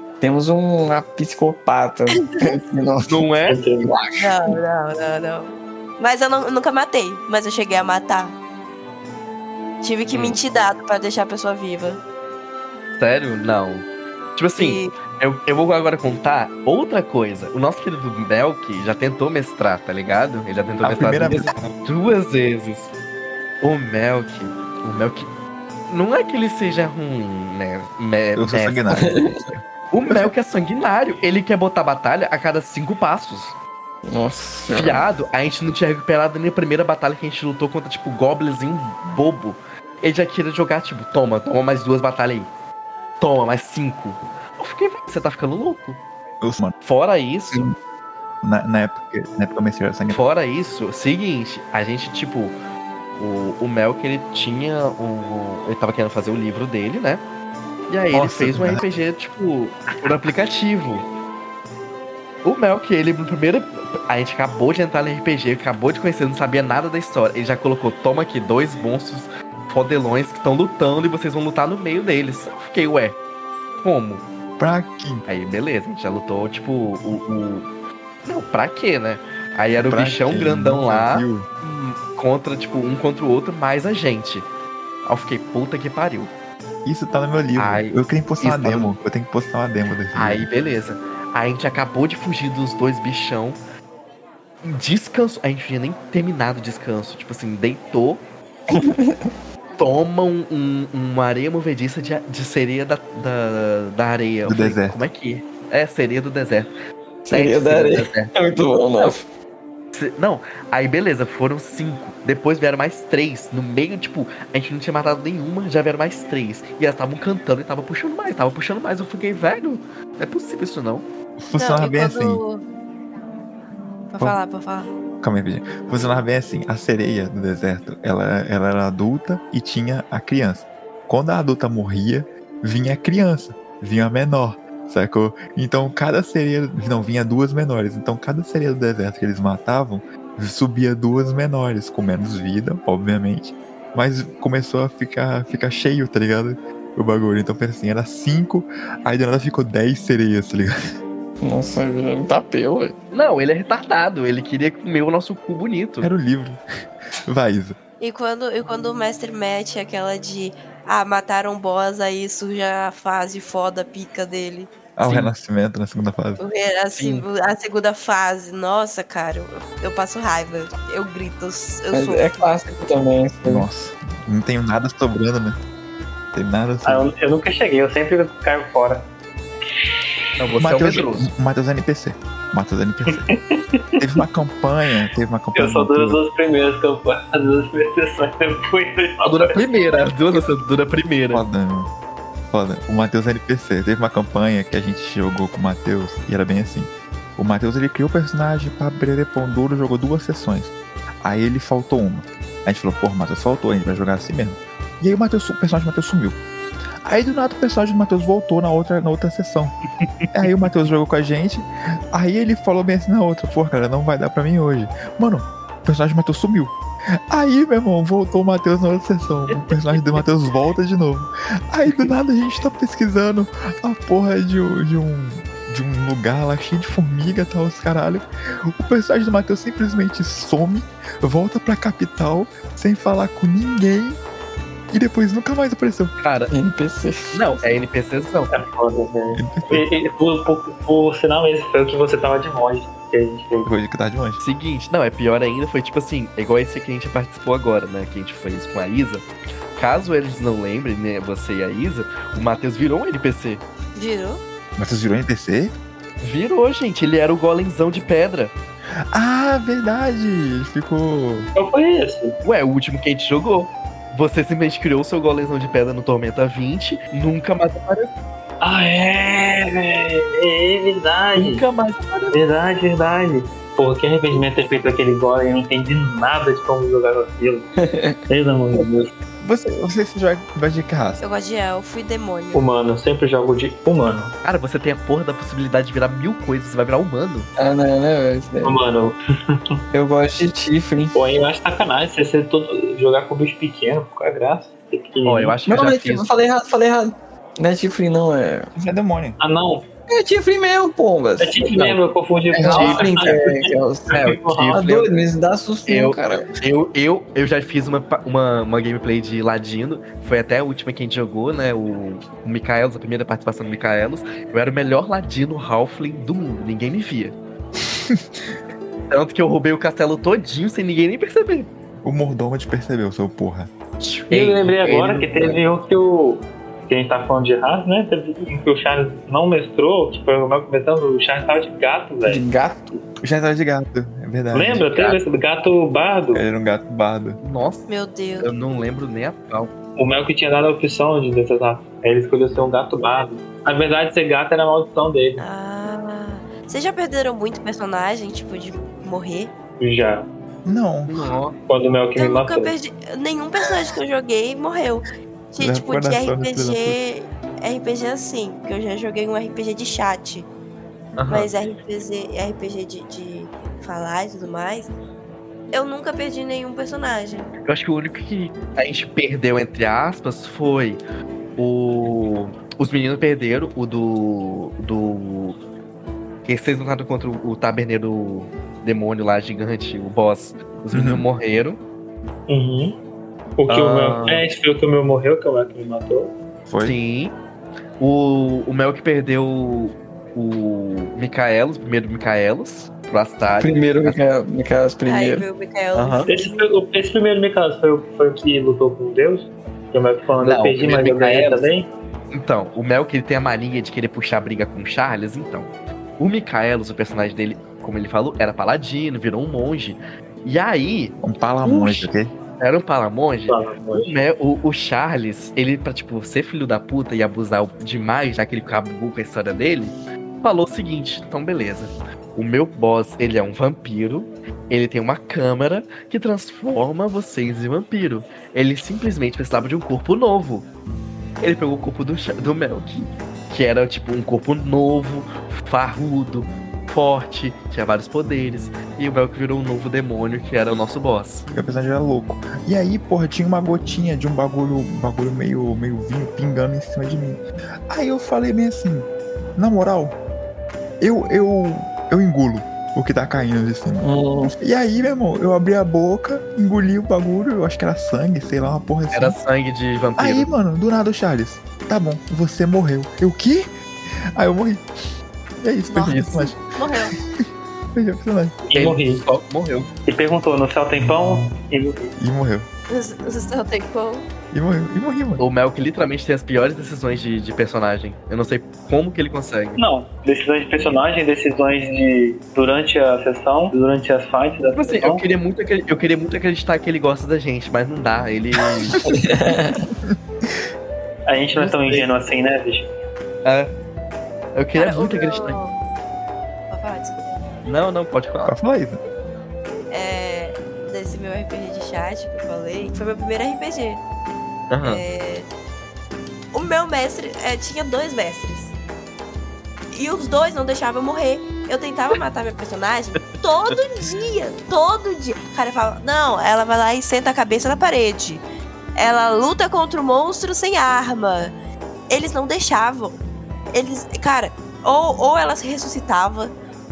Temos uma psicopata. Nossa. Não é? Não, não, não, não. Mas eu, não- eu nunca matei, mas eu cheguei a matar. Tive que Hum. mentir dado pra deixar a pessoa viva. Sério? Não. Tipo assim, E- eu, eu vou agora contar outra coisa. O nosso querido Melk já tentou mestrar, tá ligado? Ele já tentou A mestrar primeira duas, duas vezes. O Melk. O Melk. Não é que ele seja ruim, né? Me, Eu sou sanguinário. O Melk é sanguinário. Ele quer botar batalha a cada cinco passos. Nossa. Fiado, a gente não tinha recuperado nem a primeira batalha que a gente lutou contra, tipo, goblinzinho bobo. Ele já queria jogar, tipo, toma, toma mais duas batalhas aí. Toma, mais cinco. Eu fiquei, "Velho, você tá ficando louco. Eu, mano, Fora isso, na, na época, na época eu comecei a sanguinário. fora isso, seguinte, a gente, tipo, o, o Mel que ele tinha o. Ele tava querendo fazer o livro dele, né? E aí ele Nossa, fez um. RPG, tipo, por aplicativo. O Mel que ele, no primeiro. A gente acabou de entrar no RPG, acabou de conhecer, não sabia nada da história. Ele já colocou, toma aqui, dois monstros fodelões que estão lutando e vocês vão lutar no meio deles. Eu fiquei, ué, como? Pra quê? Aí, beleza, a gente já lutou, tipo, o. o- Não, pra quê, né? Aí era o Pra bichão quê? grandão Nunca lá, viu? hum, contra, tipo, um contra o outro, mais a gente. Aí eu fiquei, puta que pariu. Isso tá no meu livro. Ai, eu tenho que postar uma tá no- demo. Eu tenho que postar uma demo desse Aí, livro. beleza. Aí a gente acabou de fugir dos dois bichão. Descanso. A gente não tinha nem terminado o descanso. Tipo assim, deitou. toma um, um- uma areia movediça de, de sereia da, da, da areia. Do falei, deserto. Como é que é? É, sereia do deserto. Sereia Sete da areia. do deserto. É muito bom, nossa. Não, aí beleza, foram cinco. Depois vieram mais três. No meio, tipo, a gente não tinha matado nenhuma, já vieram mais três. E elas estavam cantando e tava puxando mais, tava puxando mais. Eu fiquei, velho, não é possível isso não. Funcionava Não, bem assim. quando- Pode falar, pode falar. Calma aí, Virginia. Funcionava bem assim. A sereia do deserto, ela, ela era adulta e tinha a criança. Quando a adulta morria, vinha a criança. Vinha a menor. Sacou? Então cada sereia. Não, vinha duas menores. Então cada sereia do deserto que eles matavam, subia duas menores, com menos vida, obviamente. Mas começou a ficar, ficar cheio, tá ligado? O bagulho. Então pensa assim, era cinco, aí do nada ficou dez sereias, tá ligado? Nossa, ele tá pelo, velho. Não, ele é retardado, ele queria comer o nosso cu bonito. Era o livro. Vai, Isa. E quando, e quando o mestre mete aquela de ah, mataram o boss, aí surge a fase foda pica dele. Ah, o Sim. renascimento na segunda fase. A, Sim. a segunda fase, nossa, cara, eu, eu passo raiva. Eu grito, eu, sou. é clássico também. Nossa, não tenho nada sobrando, né? Não tem nada Ah, sobrando. eu, eu nunca cheguei, eu sempre caio fora. Não, você Matheus, é o Matheus é NPC. Matheus NPC. teve uma campanha, teve uma campanha. Eu só duro as duas primeiras campanhas, as duas primeiras sessões depois. A dura primeira, as duas dura primeira. Foda. Foda. O Matheus NPC. Teve uma campanha que a gente jogou com o Matheus e era bem assim. O Matheus ele criou o personagem pra Brere Pão Duro, jogou duas sessões. Aí ele faltou uma. A gente falou, porra, Matheus faltou, a gente vai jogar assim mesmo. E aí o, Matheus, o personagem do Matheus sumiu. Aí do nada o personagem do Matheus voltou na outra, na outra sessão. aí o Matheus jogou com a gente. Aí ele falou bem assim na outra, porra, cara, não vai dar pra mim hoje. Mano, o personagem do Matheus sumiu. Aí, meu irmão, voltou o Matheus na outra sessão. O personagem do Matheus volta de novo. Aí do nada a gente tá pesquisando a porra de, um- de um. De um lugar lá cheio de formiga e tal, os caralho. O personagem do Matheus simplesmente some, volta pra capital, sem falar com ninguém. E depois nunca mais apareceu. Cara, NPC. não, é NPCzão. É foda, velho. NPC. E Por, por, por sinal, esse foi o que você tava de monge que a gente fez. Tá de longe. Seguinte, não, é pior ainda, foi tipo assim, é igual esse que a gente participou agora, né? Que a gente fez com a Isa. Caso eles não lembrem, né, você e a Isa, o Matheus virou um NPC. Virou? Matheus virou NPC? Virou, gente, ele era o golemzão de pedra. Ah, verdade! Ficou. Qual foi esse? Ué, o último que a gente jogou. Você simplesmente criou o seu golemzão de pedra no Tormenta 20, nunca mais apareceu. Ah, é, velho. É verdade. Nunca mais apareceu. Verdade, verdade. Porra, que arrependimento ter feito aquele golem. Eu não entendi nada de como jogar com aquilo. Pelo amor de Deus. Você, você se joga vai de que raça? Eu gosto de elfo e demônio. Humano, sempre jogo de humano. Cara, você tem a porra da possibilidade de virar mil coisas, você vai virar humano. Ah, não, não, é isso daí. Humano, Eu gosto de Tiflin. pô, eu acho sacanagem você ser todo, jogar com bicho pequeno. Qual é a graça? Ó, eu acho que Não, eu não já é fiz. Tiflin, falei errado, falei errado. Não é Tiflin, não, é. É demônio. Ah, não. É Tiflin mesmo, pombas. É tipo mesmo, eu confundi É com é, que é o... É, o Tá Tiflin. doido, mas dá susto, Eu- não, cara. Eu, eu, eu já fiz uma, uma, uma gameplay de Ladino, foi até a última que a gente jogou, né? O, o Micaelos, a primeira participação do Micaelos. Eu era o melhor Ladino Halfling do mundo, ninguém me via. Tanto que eu roubei o castelo todinho sem ninguém nem perceber. O mordomo te percebeu, seu porra. E eu lembrei agora que teve um que o. Que a gente tá falando de raça, né? Teve um que o Charles não mestrou, que foi o meu começando, o Charles tava de gato, De velho. gato. Já tava de gato, é verdade. Lembra? Teve esse gato bardo. Ele era um gato bardo. Nossa, Meu Deus. eu não lembro nem a pau. O Mel que tinha dado a opção de dessas raças. Ele escolheu ser um gato bardo. Na verdade, ser gato era a maldição dele. Ah. Vocês já perderam muito personagem, tipo, de morrer? Já. Não. Nossa. Quando o Mel que Eu me nunca matou. perdi. Nenhum personagem que eu joguei morreu. De, Leva tipo, de RPG. RPG assim, porque eu já joguei um RPG de chat. Aham. Mas RPG, RPG de, de falar e tudo mais. Eu nunca perdi nenhum personagem. Eu acho que o único que a gente perdeu, entre aspas, foi o. Os meninos perderam o do. do. Que vocês lutaram contra o, o taberneiro demônio lá, gigante, o boss. Os meninos Uhum. morreram. Uhum. O que o Ah. Mel. É, esse foi o que o meu morreu, que é o Mel que me matou. Foi? Sim. O, o Mel que perdeu o, o Micaelos, o primeiro Micaelos, pro Astari. Primeiro, Micael, Micaelos Aí primeiro. veio o Mikael. Aham. Esse, foi, o- esse primeiro Micaelos foi, o- foi o que lutou com Deus? Que o Mel que falando, Não, eu o perdi, mas eu ganhei Micaelos- também. Então, o Mel que ele tem a mania de querer puxar briga com o Charles, então. O Micaelos, o personagem dele, como ele falou, era paladino, virou um monge. E aí, Um palamonge, ok? Era um palamonge. Fala, O, o- o Charles, ele, pra, tipo, ser filho da puta e abusar demais, já que ele acabou com a história dele, falou o seguinte: então, beleza. O meu boss, ele é um vampiro, ele tem uma câmara que transforma vocês em vampiro. Ele simplesmente precisava de um corpo novo. Ele pegou o corpo do, do Melk, que era, tipo, um corpo novo, farrudo, forte, tinha vários poderes. E o Melk virou um novo demônio, que era o nosso boss. Porque o personagem era louco. E aí, porra, tinha uma gotinha de um bagulho, um bagulho meio, meio vinho pingando em cima de mim. Aí eu falei bem assim, na moral, eu, eu, eu engulo o que tá caindo de cima. Hum, E aí, meu irmão, eu abri a boca, engoli o bagulho, eu acho que era sangue, sei lá, uma porra assim. Era sangue de vampiro. Aí, mano, do nada o Charles, tá bom, você morreu. Eu, o quê? Aí eu morri. É isso, perdi o Nossa. personagem. Morreu. Perdi o personagem. E Ele morri. só morreu. E perguntou, no céu tem pão? E morri. E morreu. O céu tem pão. E morri, e morri, mano. O Melk literalmente tem as piores decisões de, de personagem. Eu não sei como que ele consegue. Não, decisões de personagem, decisões de. durante a sessão, durante as fights da Tipo assim, eu sessão. queria, muito, eu queria muito acreditar que ele gosta da gente, mas não dá. Ele. A gente não é tão ingênuo assim, né, bicho? é. Eu queria Cara, muito meu- acreditar. Pode falar, desculpa. Não, não, pode falar. Pode falar isso. É, desse meu RPG de chat que eu falei, foi meu primeiro RPG. Aham. É, o meu mestre é, tinha dois mestres. E os dois não deixavam eu morrer. Eu tentava matar minha personagem todo dia, todo dia. O cara falava, não, ela vai lá e senta a cabeça na parede. Ela luta contra o monstro sem arma. Eles não deixavam. Eles, cara, ou, ou ela se ressuscitava,